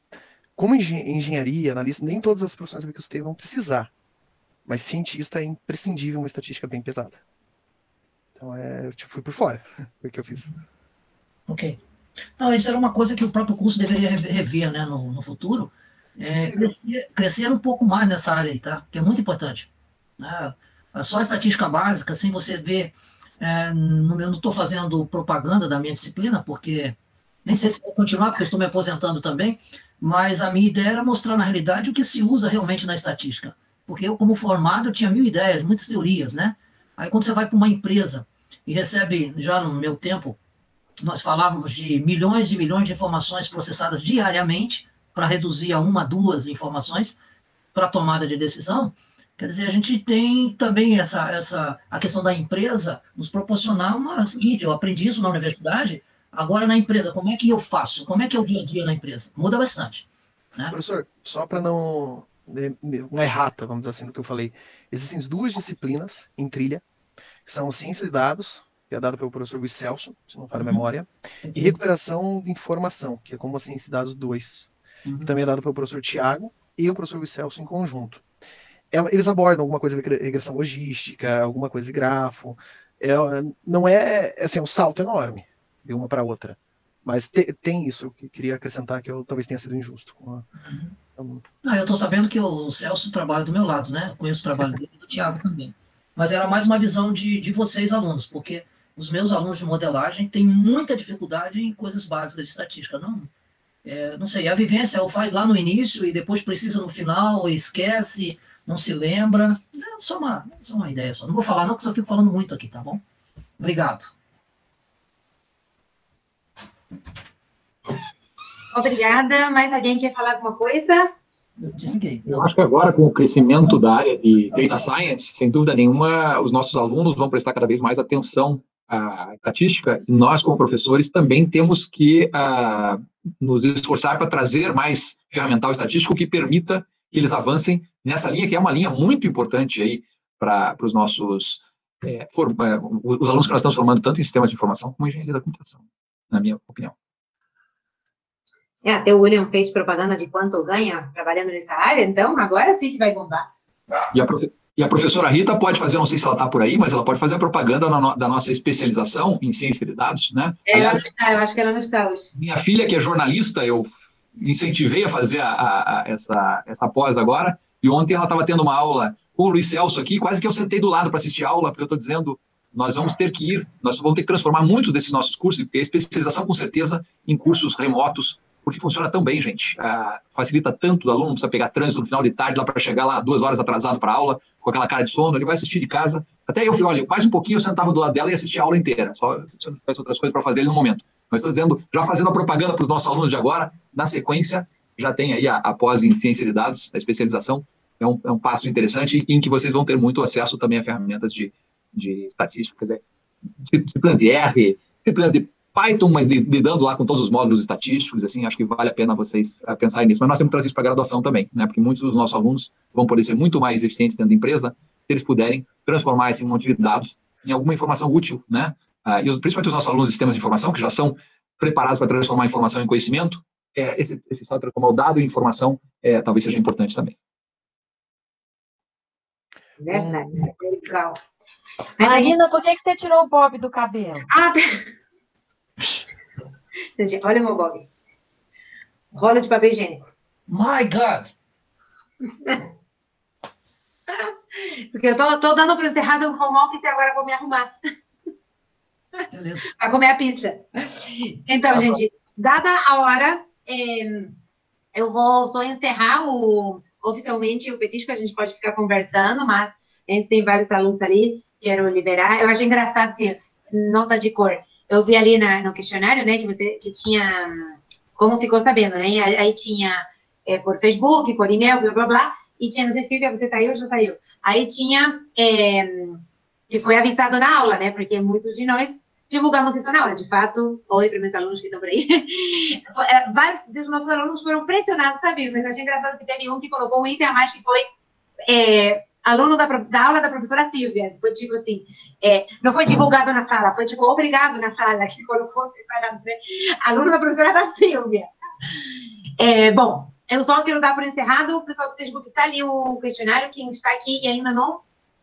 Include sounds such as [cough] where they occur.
como engenharia, analista, nem todas as profissões que você vão precisar. Mas cientista é imprescindível uma estatística bem pesada. Então, é, eu fui por fora. Foi [laughs] o que eu fiz. Ok. Não, isso era uma coisa que o próprio curso deveria rever né, no, no futuro, é, crescer, crescer, um pouco mais nessa área aí, tá? Que é muito importante. Né? Só a estatística básica, sem você ver. É, no, eu não estou fazendo propaganda da minha disciplina, porque nem sei se vou continuar, porque estou me aposentando também, mas a minha ideia era mostrar na realidade o que se usa realmente na estatística. Porque eu, como formado, eu tinha mil ideias, muitas teorias, né? Aí quando você vai para uma empresa e recebe, já no meu tempo, nós falávamos de milhões e milhões de informações processadas diariamente para reduzir a uma, duas informações para tomada de decisão. Quer dizer, a gente tem também essa, essa a questão da empresa nos proporcionar uma seguinte, eu aprendi isso na universidade, agora na empresa, como é que eu faço? Como é que é o dia a dia na empresa? Muda bastante. Né? Professor, só para não uma errata, vamos dizer assim, do que eu falei, existem duas disciplinas em trilha, que são ciência de dados que é dado pelo professor Luiz Celso, se não falha a uhum. memória, e recuperação de informação, que é como assim esse dados 2, uhum. que também é dado pelo professor Tiago e o professor Luiz Celso em conjunto. É, eles abordam alguma coisa de regressão logística, alguma coisa de grafo. É, não é, assim, é um salto enorme de uma para outra. Mas te, tem isso que eu queria acrescentar que eu talvez tenha sido injusto. Uhum. Então, ah, eu estou sabendo que o Celso trabalha do meu lado, né? Eu conheço o trabalho dele e do Tiago também. Mas era mais uma visão de, de vocês, alunos, porque os meus alunos de modelagem têm muita dificuldade em coisas básicas de estatística. Não, é, não sei, a vivência ou faz lá no início e depois precisa no final, esquece, não se lembra. É só uma, só uma ideia só. Não vou falar não, porque eu fico falando muito aqui, tá bom? Obrigado. Obrigada. Mais alguém quer falar alguma coisa? Eu acho que agora, com o crescimento da área de Data Science, sem dúvida nenhuma, os nossos alunos vão prestar cada vez mais atenção à estatística, nós, como professores, também temos que uh, nos esforçar para trazer mais ferramental estatístico que permita que eles avancem nessa linha, que é uma linha muito importante aí para os nossos é, for, é, os alunos que nós estamos formando tanto em sistemas de informação como em engenharia da computação, na minha opinião. É, até o William fez propaganda de quanto ganha trabalhando nessa área, então agora sim que vai bombar. E a, profe e a professora Rita pode fazer, não sei se ela está por aí, mas ela pode fazer a propaganda no da nossa especialização em ciência de dados, né? É, Aliás, eu, está, eu acho que ela não está hoje. Minha filha, que é jornalista, eu incentivei a fazer a, a, a essa, essa pós agora, e ontem ela estava tendo uma aula com o Luiz Celso aqui, quase que eu sentei do lado para assistir a aula, porque eu estou dizendo, nós vamos ter que ir, nós vamos ter que transformar muitos desses nossos cursos, porque a especialização, com certeza, em cursos remotos, porque funciona tão bem, gente. Ah, facilita tanto o aluno, não precisa pegar trânsito no final de tarde lá para chegar lá duas horas atrasado para aula, com aquela cara de sono, ele vai assistir de casa. Até eu, olha, mais um pouquinho eu sentava do lado dela e assistia a aula inteira, só eu tivesse outras coisas para fazer ali no momento. Mas estou dizendo, já fazendo a propaganda para os nossos alunos de agora, na sequência, já tem aí a, a pós em ciência de dados, a especialização, é um, é um passo interessante em que vocês vão ter muito acesso também a ferramentas de, de estatística, quer dizer, disciplinas de R, disciplinas de Python, mas lidando lá com todos os módulos estatísticos, assim, acho que vale a pena vocês uh, pensarem nisso. Mas nós temos que trazer isso para a graduação também, né? Porque muitos dos nossos alunos vão poder ser muito mais eficientes dentro da empresa se eles puderem transformar esse monte de dados em alguma informação útil, né? Uh, e principalmente os nossos alunos de sistemas de informação, que já são preparados para transformar informação em conhecimento, é, esse, esse salto transformar o dado em informação é, talvez seja importante também. Verdade, legal. Marina, por que, que você tirou o bob do cabelo? Ah, [laughs] Gente, olha meu Bob. Rola de papel higiênico. My God! [laughs] Porque eu tô, tô dando para encerrar o home office e agora vou me arrumar. Beleza. Vai comer a pizza. Então, tá gente, dada a hora, é, eu vou só encerrar o, oficialmente o petisco, a gente pode ficar conversando, mas a gente tem vários alunos ali, quero liberar. Eu acho engraçado, assim, nota de cor eu vi ali na, no questionário, né, que você que tinha, como ficou sabendo, né, aí, tinha é, por Facebook, por e-mail, blá, blá, blá, e tinha, não sei, Silvia, você aí ou já saiu? Aí tinha, é, que foi avisado na aula, né, porque muitos de nós divulgamos isso na aula, de fato, oi para meus alunos que estão por aí, [laughs] é, vários dos nossos alunos foram pressionados a vir, mas eu achei engraçado que teve um que colocou um item a mais que foi é, aluno da, da, aula da professora Silvia. Foi tipo assim, é, não foi divulgado na sala, foi tipo obrigado na sala, que colocou separado? Aluno da professora da Silvia. É, bom, eu só quero dar por encerrado. O pessoal do Facebook está ali o questionário. Quem está aqui e ainda não,